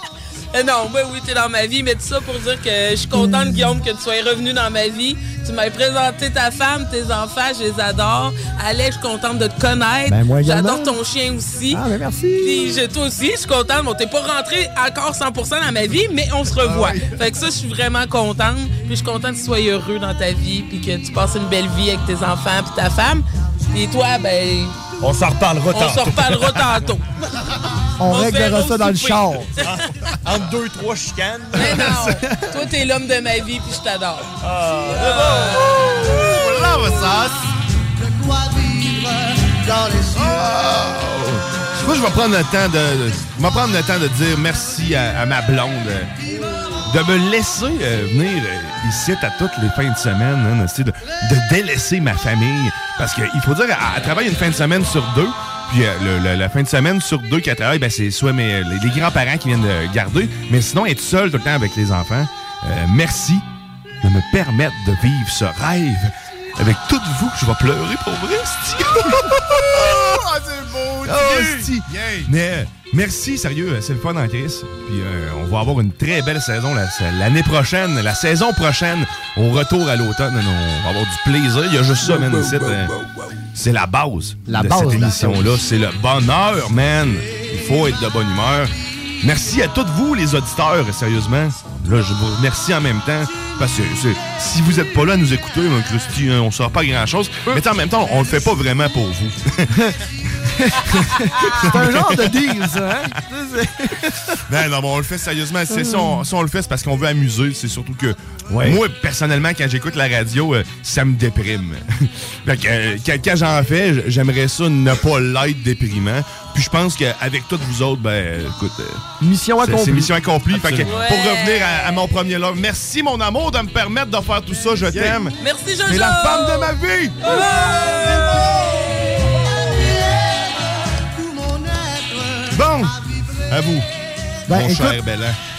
Euh, Non, ben oui, t'es dans ma vie, mais tout ça pour dire que je suis contente, Guillaume, que tu sois revenu dans ma vie. Tu m'as présenté ta femme, tes enfants, je les adore. Alex, je suis contente de te connaître. Ben, moi également. J'adore ton chien aussi. Ah, ben, merci. Puis je, toi aussi, je suis contente. Bon, t'es pas rentré encore 100% dans ma vie, mais on Ah se revoit. Fait que ça, je suis vraiment contente. Puis je suis contente que tu sois heureux dans ta vie, puis que tu passes une belle vie avec tes enfants puis ta femme. Et toi, ben, On s'en reparlera on se reparlera tantôt. On se verra réglera au ça dans le souper. char. Ah. Entre deux, trois chicanes. Mais non, toi, t'es l'homme de ma vie, puis je t'adore. Ah, De quoi vivre dans les cieux. Je crois que je vais prendre le temps de, de- je vais prendre le temps de dire merci à, à ma blonde euh, de me laisser euh, venir euh, ici à toutes les fins de semaine, hein, de- de, de délaisser ma famille. Parce qu'il faut dire, elle, elle travaille une fin de semaine sur deux. Puis euh, le- le- la fin de semaine sur deux qu'elle travaille, ben, c'est soit mes, les, les grands-parents qui viennent de garder, mais sinon être seule tout le temps avec les enfants. Euh, merci de me permettre de vivre ce rêve. Avec toutes vous, je vais pleurer pour vrai, c'ti. Ah, c'est beau, Oh, Ah, Dieu. c'ti. Mais euh, merci, sérieux, euh, c'est le fun en crise. Puis euh, on va avoir une très belle saison la- l'année prochaine, la saison prochaine, au retour à l'automne. Non, non, on va avoir du plaisir. Il y a juste ça, man. ici, euh, C'est la base La de base cette de la émission-là. chose. C'est le bonheur, man. Il faut être de bonne humeur. Merci à tous vous, les auditeurs, sérieusement. Là, je vous remercie en même temps. Parce que c'est- si vous n'êtes pas là à nous écouter, hein, Christy, hein, on ne sort pas grand-chose. Mais tu sais, en même temps, on ne le fait pas vraiment pour vous. C'est un genre de deal, ça, hein? Ben Non, non, bon, on le fait sérieusement. C'est, si, on, si on le fait, c'est parce qu'on veut amuser. C'est surtout que Ouais. moi, personnellement, quand j'écoute la radio, euh, ça me déprime. Fait que, euh, quand, quand j'en fais, j- j'aimerais ça ne pas l'être déprimant. Puis je pense qu'avec toutes vous autres, ben, euh, écoute... euh, Mission c'est- C'est accomplie. mission accomplie. Fait que, Absolument. pour revenir à, à mon premier love, merci mon amour de me permettre de faire tout ça. Je t'aime. Merci, T'es Jojo! la femme de ma vie! Bon, à vous, Ben, mon écoute, cher Bellan.